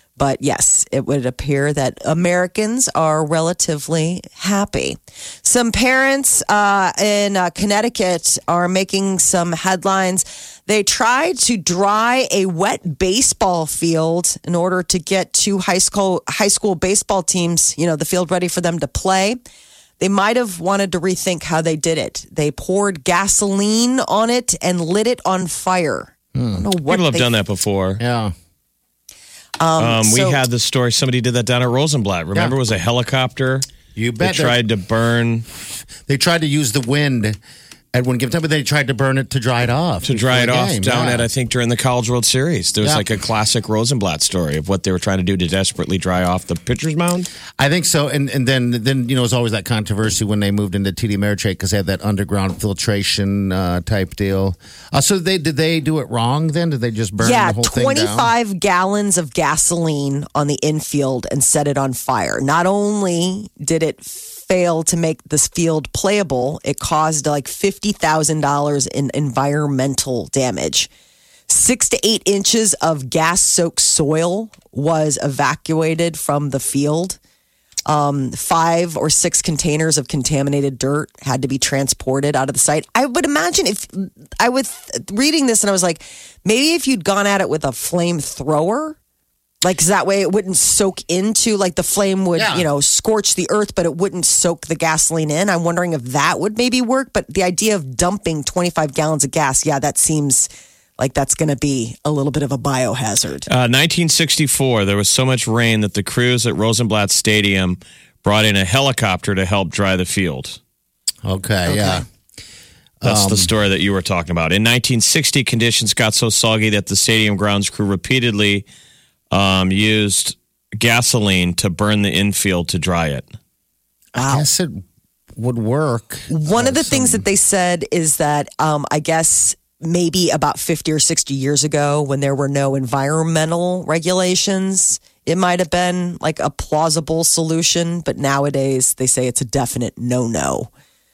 But yes, it would appear that Americans are relatively happy. Some parents uh, in uh, Connecticut are making some headlines. They tried to dry a wet baseball field in order to get two high school high school baseball teams, you know, the field ready for them to play. They might have wanted to rethink how they did it. They poured gasoline on it and lit it on fire. I don't know what People have they- done that before. Yeah. Um, we so- had the story. Somebody did that down at Rosenblatt. Remember, Yeah. it was a helicopter. You They bet. tried to burn They tried to use the wind at one given time, but they tried to burn it to dry it off. to dry it before the off game, down yeah. at I think during the College World Series. There was Yeah. like a classic Rosenblatt story of what they were trying to do to desperately dry off the pitcher's mound. I think so. And and then then you know it's always that controversy when they moved into TD Ameritrade because they had that underground filtration uh, type deal. Uh, so they did they do it wrong then? Did they just burn yeah, the whole thing down? 25 gallons of gasoline on the infield and set it on fire. Not only did it fail to make this field playable, it caused like $50,000 in environmental damage. Six to eight inches of gas soaked soil was evacuated from the field. Um, five or six containers of contaminated dirt had to be transported out of the site. I would imagine if I was reading this and I was like, maybe if you'd gone at it with a flamethrower, like 'cause that way it wouldn't soak into, like the flame would, Yeah. you know, scorch the earth, but it wouldn't soak the gasoline in. I'm wondering if that would maybe work. But the idea of dumping 25 gallons of gas, yeah, that seems like that's going to be a little bit of a biohazard. Uh, 1964, there was so much rain that the crews at Rosenblatt Stadium brought in a helicopter to help dry the field. Okay, yeah. That's the story that you were talking about. In 1960, conditions got so soggy that the stadium grounds crew repeatedly um, used gasoline to burn the infield to dry it. I guess it would work. One of the things that they said is that um, I guess maybe about 50 or 60 years ago, when there were no environmental regulations, it might have been like a plausible solution. But nowadays, they say it's a definite no no.